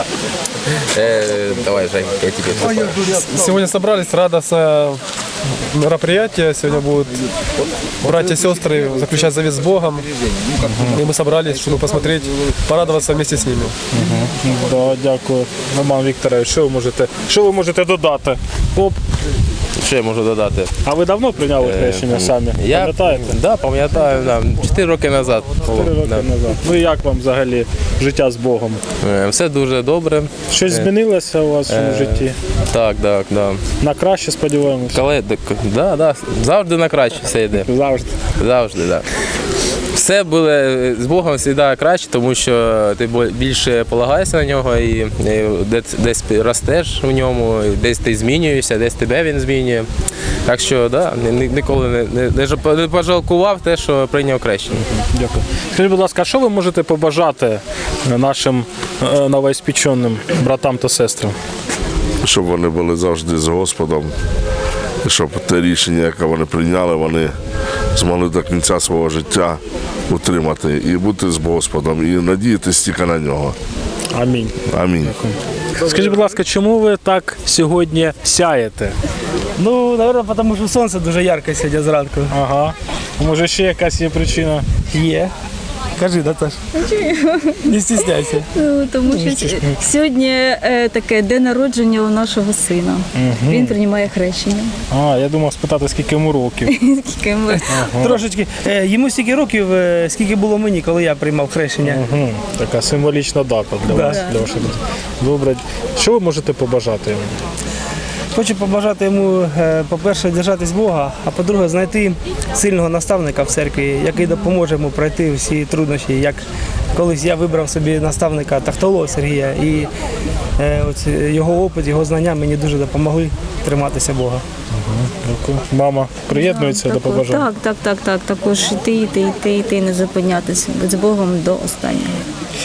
Е, давай, Жень, я тебе уступаю. Сегодня собрались, радостное мероприятие. Сегодня будут братья и сестры заключать завет с Богом. И мы собрались, чтобы посмотреть, порадоваться вместе с ними. Да, дякую. Роман Вікторович, що ви можете, що ви можете додати? Оп. Я можу додати? А ви давно прийняли хрещення самі? Я Пам'ятаєте? Да, пам'ятаю, да. 4 роки назад. було, Три роки да. назад. Ну і як вам взагалі життя з Богом? Е, Все дуже добре. Щось змінилося у вас в житті? Так, так, да. На краще сподіваємося? Коли, да, да, завжди на краще все йде. Завжди. Завжди, так. Да. Все буде з Богом завжди краще, тому що ти більше полагаєшся на нього і, десь, ростеш у ньому, десь ти змінюєшся, десь тебе він змінює. Так що да, ні- ні- ніколи не, не, не пожалкував те, що прийняв крещення. Дякую. Скажіть, будь ласка, а що ви можете побажати нашим е, новоіспіченим братам та сестрам? щоб вони були завжди з Господом, щоб те рішення, яке вони прийняли, вони змогли до кінця свого життя утримати і бути з Господом, і надіятися тільки на нього. Амінь. Амінь. Скажіть, будь ласка, чому ви так сьогодні сяєте? Ну, напевно, тому що сонце дуже ярко сьогодні зранку. Ага. Може ще якась є причина? Є. Кажи, Наташ. Не стісняйся. Ну, тому що сьогодні е, таке день народження у нашого сина. Він приймає хрещення. А, я думав спитати, скільки йому років. Скільки ми- Трошечки. Е, Йому стільки років, е, скільки було мені, коли я приймав хрещення. Мгм. Така символічна дата для Да. вас, для вашого. Добре. Що ви можете побажати йому? Хочу побажати йому, е, по-перше, держатись Бога, а по-друге, знайти сильного наставника в церкві, який допоможе йому пройти всі труднощі. Як колись я вибрав собі наставника Тахтолова Сергія, і е, от його опит, його знання мені дуже допомогли триматися Бога. Мама приєднується до Так, побажань. Так, так, так, так. Також йти, йти, йти, йти, не зупинятися. Будь з Богом до останнього.